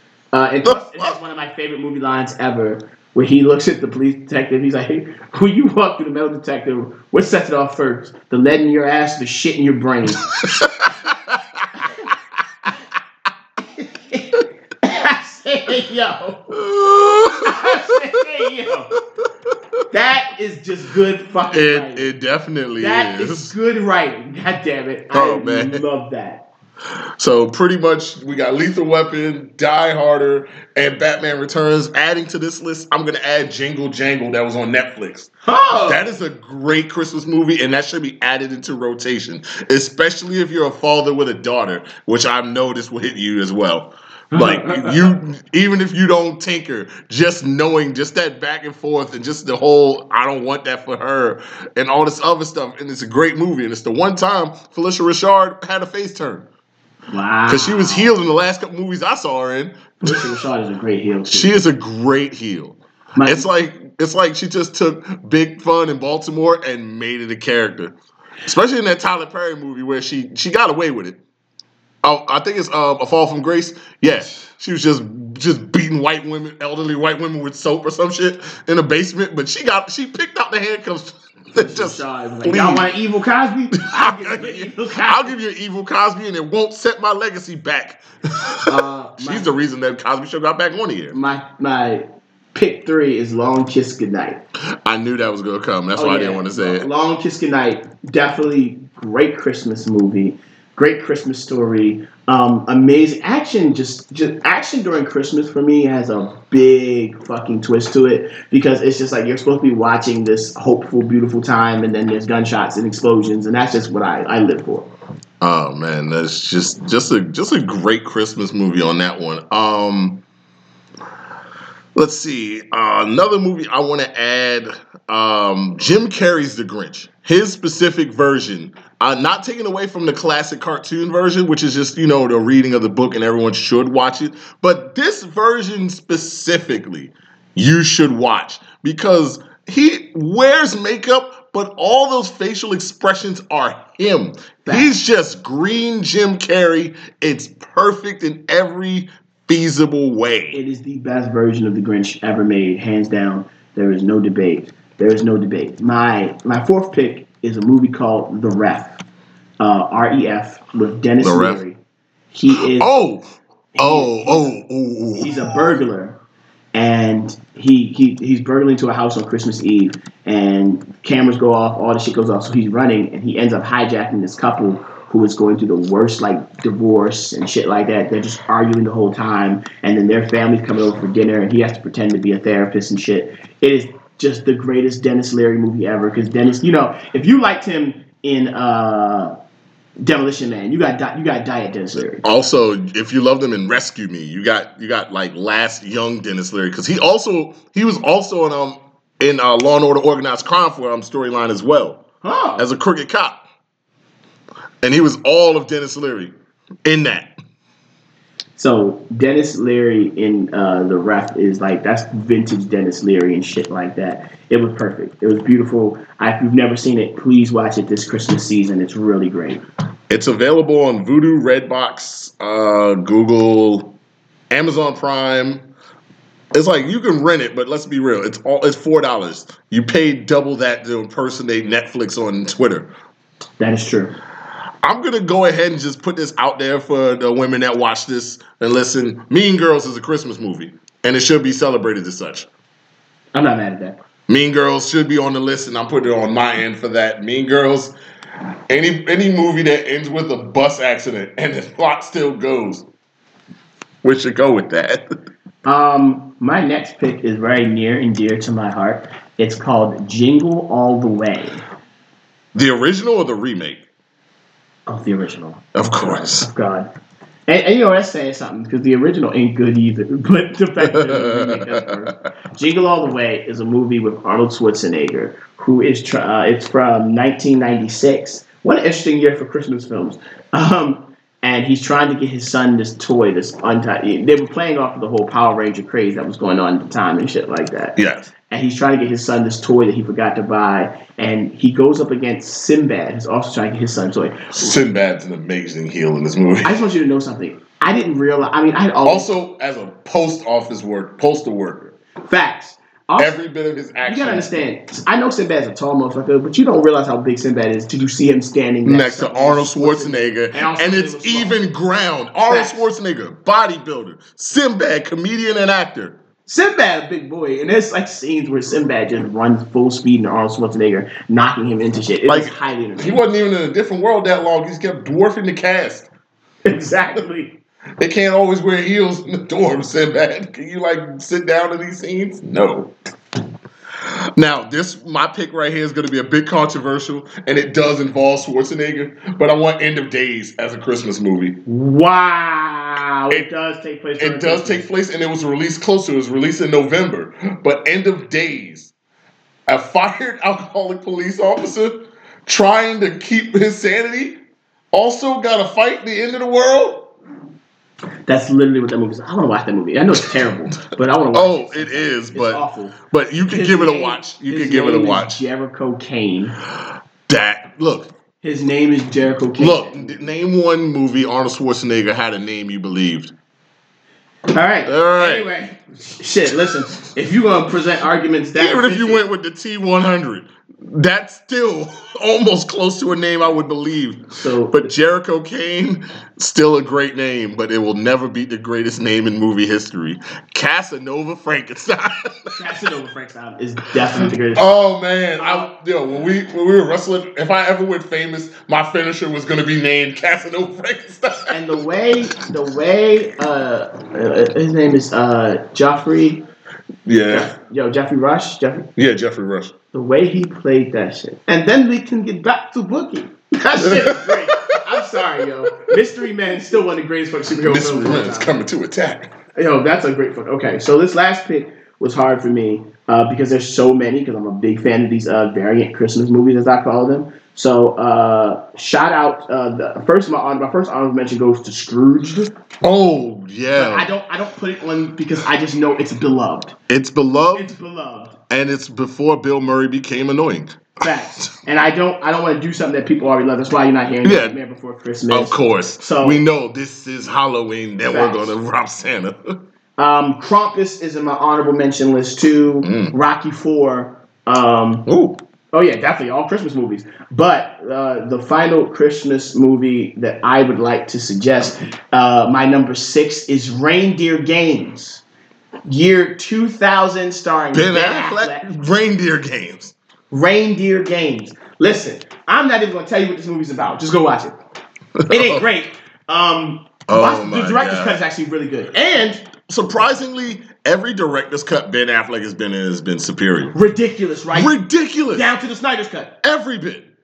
Uh, and The it fuck? has one of my favorite movie lines ever, where he looks at the police detective. He's like, "When you walk through the metal detector, what sets it off first? The lead in your ass, or the shit in your brain." I said, "Yo, I said, yo, that is just good fucking It, writing. it definitely That is is. good writing. God damn it! Oh, I man. love that. So pretty much we got Lethal Weapon, Die Harder, and Batman Returns. Adding to this list, I'm gonna add Jingle Jangle that was on Netflix. Oh, That is a great Christmas movie, and that should be added into rotation, especially if you're a father with a daughter, which I've noticed will hit you as well. Like you, even if you don't tinker, just knowing just that back and forth and just the whole "I don't want that for her" and all this other stuff, and it's a great movie. And it's the one time Felicia Richard had a face turn wow! because she was healed in the last couple movies I saw her in. Richard Rashad is a great heel. too. She is a great heel. My- It's like it's like she just took big fun in Baltimore and made it a character, especially in that Tyler Perry movie where she she got away with it. Oh, I think it's uh, a fall from grace. Yeah, she was just just beating white women, elderly white women with soap or some shit in a basement. But she got she picked out the handcuffs. that just Rashad is like, y'all leave. want an evil Cosby? I'll give you an evil I'll Cosby. give you an evil Cosby, and it won't set my legacy back. Uh, my- She's the reason that Cosby Show got back on here. my my pick three is Long Kiss Goodnight. I knew that was gonna come. That's Oh, why I yeah. didn't want to say it. Long Kiss Goodnight, definitely great Christmas movie, great Christmas story, um, amazing action. Just just action during Christmas for me has a big fucking twist to it because it's just like you're supposed to be watching this hopeful, beautiful time, and then there's gunshots and explosions, and that's just what I, I live for. Oh man, that's just just a just a great Christmas movie on that one. Um, let's see, uh, another movie I want to add. Um, Jim Carrey's The Grinch, his specific version. Uh, not taken away from the classic cartoon version, which is just you know the reading of the book and everyone should watch it. But this version specifically, you should watch because he wears makeup, but all those facial expressions are him. He's just green Jim Carrey. It's perfect in every feasible way. It is the best version of the Grinch ever made, hands down. There is no debate. There is no debate. My my fourth pick is a movie called The Ref, uh, R E F, with Dennis The Ref. Leary. He is Oh, oh, oh, oh, he's oh. a burglar, and he he he's burgling into a house on Christmas Eve, and cameras go off, all the shit goes off, so he's running, and he ends up hijacking this couple who is going through the worst like divorce and shit like that. They're just arguing the whole time, and then their family's coming over for dinner, and he has to pretend to be a therapist and shit. It is just the greatest Dennis Leary movie ever, because Dennis, you know, if you liked him in uh, Demolition Man, you got di- you got Diet Dennis Leary. Also, if you loved him in Rescue Me, you got you got like last young Dennis Leary because he also he was also in um in uh, Law and Order Organized Crime for um storyline as well Huh. as a crooked cop, and he was all of Dennis Leary in that. So Dennis Leary in uh, the ref is like that's vintage Dennis Leary and shit like that. It was perfect. It was beautiful. I, if you've never seen it, please watch it this Christmas season. It's really great. It's available on Vudu, Redbox, uh, Google, Amazon Prime. It's like you can rent it, but let's be real. It's all it's four dollars. You pay double that to impersonate Netflix on Twitter. That is true. I'm gonna go ahead and just put this out there for the women that watch this and listen. Mean Girls is a Christmas movie, and it should be celebrated as such. I'm not mad at that. Mean Girls should be on the list, and I'm putting it on my end for that. Mean Girls, any any movie that ends with a bus accident and the plot still goes, we should go with that. Um, my next pick is very near and dear to my heart. It's called Jingle All the Way. The original or the remake, Oh, the original. of course. God. And, and, you know that's saying something because the original ain't good either. But the fact that the remake that's worse. Jingle All the Way is a movie with Arnold Schwarzenegger, who is tr- uh, it's from 1996. What an interesting year for Christmas films. Um, and he's trying to get his son this toy, this untied. They were playing off of the whole Power Ranger craze that was going on at the time and shit like that. yes. And he's trying to get his son this toy that he forgot to buy. And he goes up against Sinbad, who's also trying to get his son a toy. Sinbad's an amazing heel in this movie. I just want you to know something. I didn't realize. I mean, I had all Also, as a post office work, postal worker, facts. Also, every bit of his action. you gotta understand. I know Sinbad's a tall motherfucker, but you don't realize how big Sinbad is till you see him standing Next to Arnold Schwarzenegger, And Arnold and it's Schwarzenegger was even ground. Arnold Facts. Schwarzenegger, bodybuilder, Sinbad, comedian and actor. Sinbad, a big boy, and there's like scenes where Sinbad just runs full speed into Arnold Schwarzenegger, knocking him into shit. It's Like- like, He highly entertaining. wasn't even in a different world that long. He just kept dwarfing the cast. exactly. They can't always wear heels in the dorm, Sinbad. Can you like sit down in these scenes? No. Now, this my pick right here is gonna be a bit controversial, and it does involve Schwarzenegger, but I want End of Days as a Christmas movie. Wow, it, It- does take place. during It does Christmas. take place and it was released closer. It was released in November. But end of days, a fired alcoholic police officer trying to keep his sanity also got to fight the end of the world. That's literally what that movie is. I want to watch that movie. I know it's terrible, but I want to. watch Oh, it is, It's but awful. but you can His give it a name- watch. You his can give it a name is watch. Jericho Kane. That look, His name is Jericho Kane. look. n- Name one movie Arnold Schwarzenegger had a name you believed. All right. All right. Anyway, shit. Listen, if you gonna present arguments that Even if you efficient- went with the T100, that's still almost close to a name I would believe. so But Jericho Kane, still a great name, but it will never beat the greatest name in movie history Casanova Frankenstein. Casanova Frankenstein is definitely the greatest. oh man, I, yo, when we when we were wrestling, if I ever went famous, my finisher was gonna be named Casanova Frankenstein. And the way, the way, uh, uh, his name is uh Joffrey, Yeah, yo Jeffrey Rush, Jeffrey. yeah, Jeffrey Rush. The way he played that shit, and then we can get back to Bookie. That shit is great. I'm sorry, yo. Mystery Man is still one of the greatest fucking superhero This films. of all man's time. coming to attack. Yo, that's a great fuck. Okay, so this last pick was hard for me uh, because there's so many. Because I'm a big fan of these uh, variant Christmas movies, as I call them. So uh, shout out uh, the first my my first honorable mention goes to Scrooge. Oh I yeah, don't I don't put it on because I just know it's beloved. it's beloved It's beloved. and it's before Bill Murray became annoying. Facts. And I don't I don't want to do something that people already love. That's why you're not hearing Yeah. yeah. Man Before Christmas. Of course, So- we know this is Halloween. Then we're Facts. gonna rob Santa. Um, Krampus is in my honorable mention list too. Mm. Rocky Four. Um, Ooh. Oh yeah, definitely all Christmas movies. But uh, the final Christmas movie that I would like to suggest, uh, my number six is Reindeer Games, year two thousand, starring Ben Ben, Affleck, Affleck. reindeer games. Reindeer Games. Listen, I'm not even gonna tell you what this movie's about. Just go watch it. It ain't great. Um, Oh, watch- my the director's God. cut is actually really good and Surprisingly, every director's cut Ben Affleck has been in has been superior. ridiculous, right? Ridiculous. down to the Snyder's cut. Every bit.